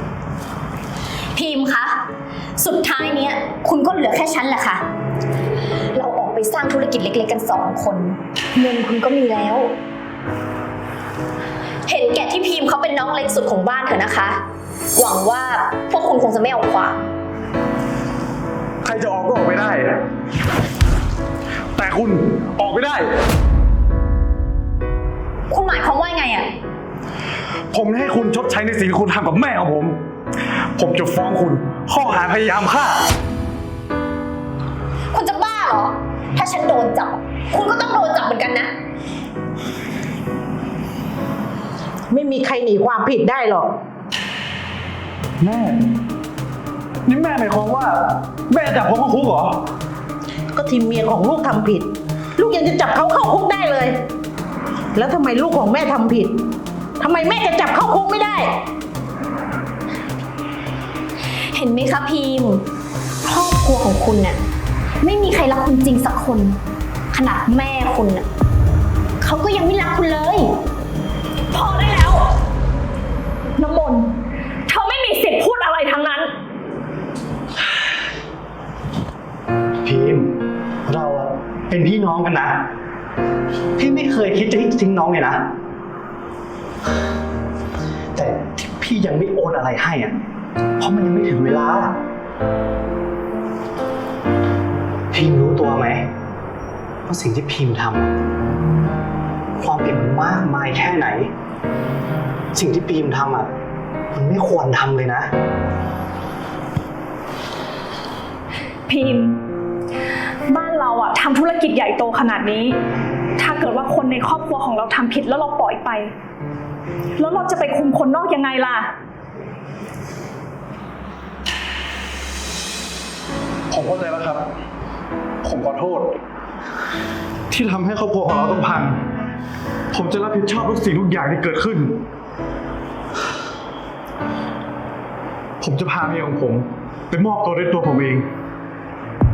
พิมพ์คะ สุดท้ายเนี้ย คุณก็เหลือแค่ฉันแหละค่ะ เราออกไปสร้างธุรกิจเล็ก ๆ กันสองคน เงินคุณก็มีแล้ว เห็นแก่ที่พิมพ์เขาเป็นน้องเล็กสุดของบ้านเถอะนะคะ หวังว่าพวกคุณคงจะไม่เอาความ ใครจะออกก็ออกไม่ได้ แต่คุณออกไม่ได้ คุณหมายความว่าไงอะผมให้คุณชดใช้ในสิ่งที่คุณทำกับแม่ของผม ผมจะฟ้องคุณ ข้อหาพยายามฆ่า คุณจะบ้าเหรอ ถ้าฉันโดนจับ คุณก็ต้องโดนจับเหมือนกันนะ ไม่มีใครหนีความผิดได้หรอก แม่ นี่แม่หมายความว่า แม่จับผมเข้าคุกเหรอ ก็ทีมเมียของลูกทำผิด ลูกยังจะจับเขาเข้าคุกได้เลย แล้วทำไมลูกของแม่ทำผิดทำไมแม่จะจับเข้าคุกไม่ได้ห็นไหมคะพีมครอบครัวของคุณน่ะไม่มีใครรักคุณจริงสักคน ขนาดแม่คุณน่ะเขาก็ยังไม่รักคุณเลย เป็นพี่น้องกันนะ พี่ไม่เคยคิดจะทิ้งน้องเลยนะ แต่ที่พี่ยังไม่โอนอะไรให้อะ เพราะมันยังไม่ถึงเวลา พิมรู้ตัวไหมว่าสิ่งที่พิมพ์ทำอะความผิดมันมากมายแค่ไหน สิ่งที่พิมพ์ทำอะ มันไม่ควรทำเลยนะ พิมพ์ ทำธุรกิจใหญ่โตขนาดนี้ ถ้าเกิดว่าคนในครอบครัวของเราทำผิดแล้วเราปล่อยไป แล้วเราจะไปคุมคนนอกยังไงล่ะ ผมเข้าใจแล้วครับ ผมขอโทษ ที่ทำให้ครอบครัวของเราต้องพัง ผมจะรับผิดชอบทุกสิ่งทุกอย่างที่เกิดขึ้น ผมจะพาเมียของผม ไปมอบตัวด้วยตัวผมเอง